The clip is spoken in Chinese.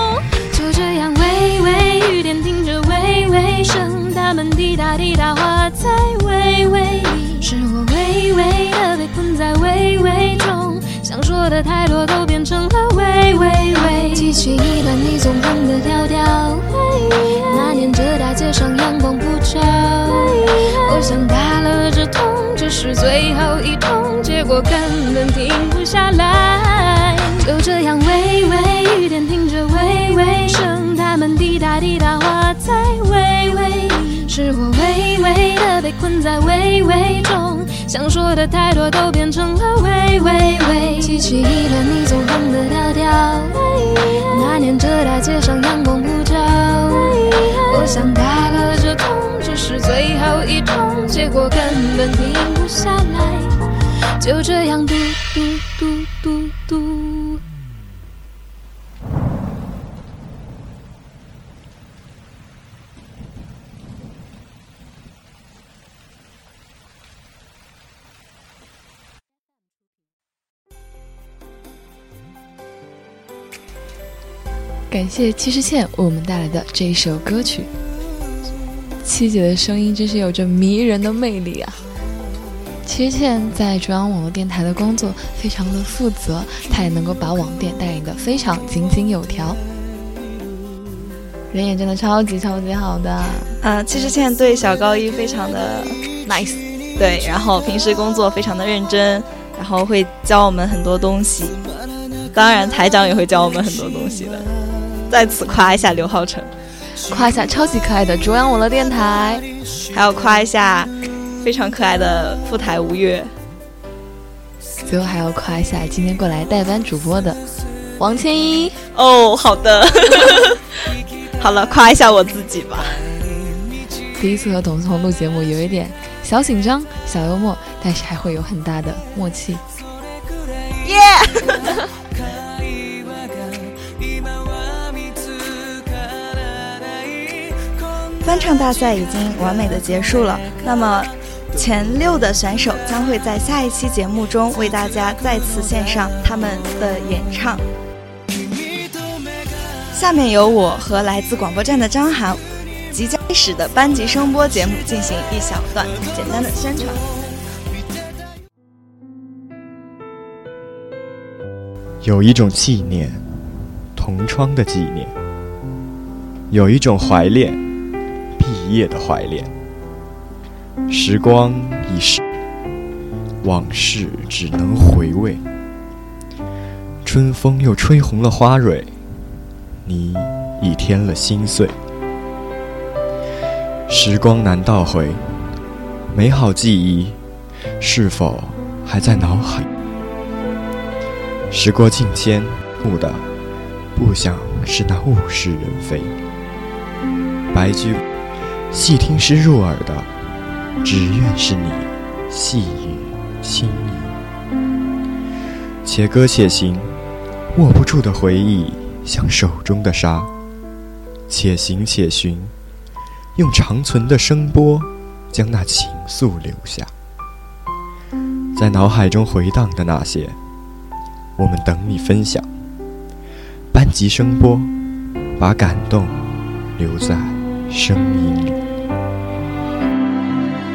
就这样，微微雨点听着微微声，他们滴答滴答化在微微里，是我微微的被困在微微。说的太多都变成了喂喂喂，记起一段你纵横的调调。那年这大街上阳光普照，我想打了这通，这是最后一通，结果根本停不下来。就这样喂喂，雨点听着喂喂声，它们滴答滴答化在喂喂，是我喂喂的被困在喂喂中。想说的太多都变成了喂喂喂，记起一段你总哼的调调。那年这大街上阳光普照，我想打了这通，这是最后一通，结果根本停不下来，就这样嘟嘟感谢七十倩为我们带来的这一首歌曲。七姐的声音真是有着迷人的魅力啊！七十倩在中央网络电台的工作非常的负责，她也能够把网店带领的非常井井有条，人也真的超级超级好的。嗯，七十倩对小高一非常的 nice，对，然后平时工作非常的认真，然后会教我们很多东西，当然台长也会教我们很多东西的。在此夸一下刘浩辰，夸一下超级可爱的中央网络电台，还要夸一下非常可爱的副台吴越，最后还要夸一下今天过来代班主播的王千一。哦，好的，好了，夸一下我自己吧。第一次和董思彤录节目，有一点小紧张、小幽默，但是还会有很大的默契。翻唱大赛已经完美的结束了，那么前六的选手将会在下一期节目中为大家再次献上他们的演唱。下面由我和来自广播站的张涵，即将开始的班级声波节目进行一小段简单的宣传。有一种纪念，同窗的纪念；有一种怀恋。一夜的怀恋，时光已逝，往事只能回味。春风又吹红了花蕊，你已添了心碎。时光难倒回，美好记忆是否还在脑海？时过境迁，不的不想是那物是人非。白驹。细听是入耳的，只愿是你细语轻昵。且歌且行，握不住的回忆像手中的沙。且行且寻，用长存的声波将那情愫留下。在脑海中回荡的那些，我们等你分享。班级声波，把感动留在声音里。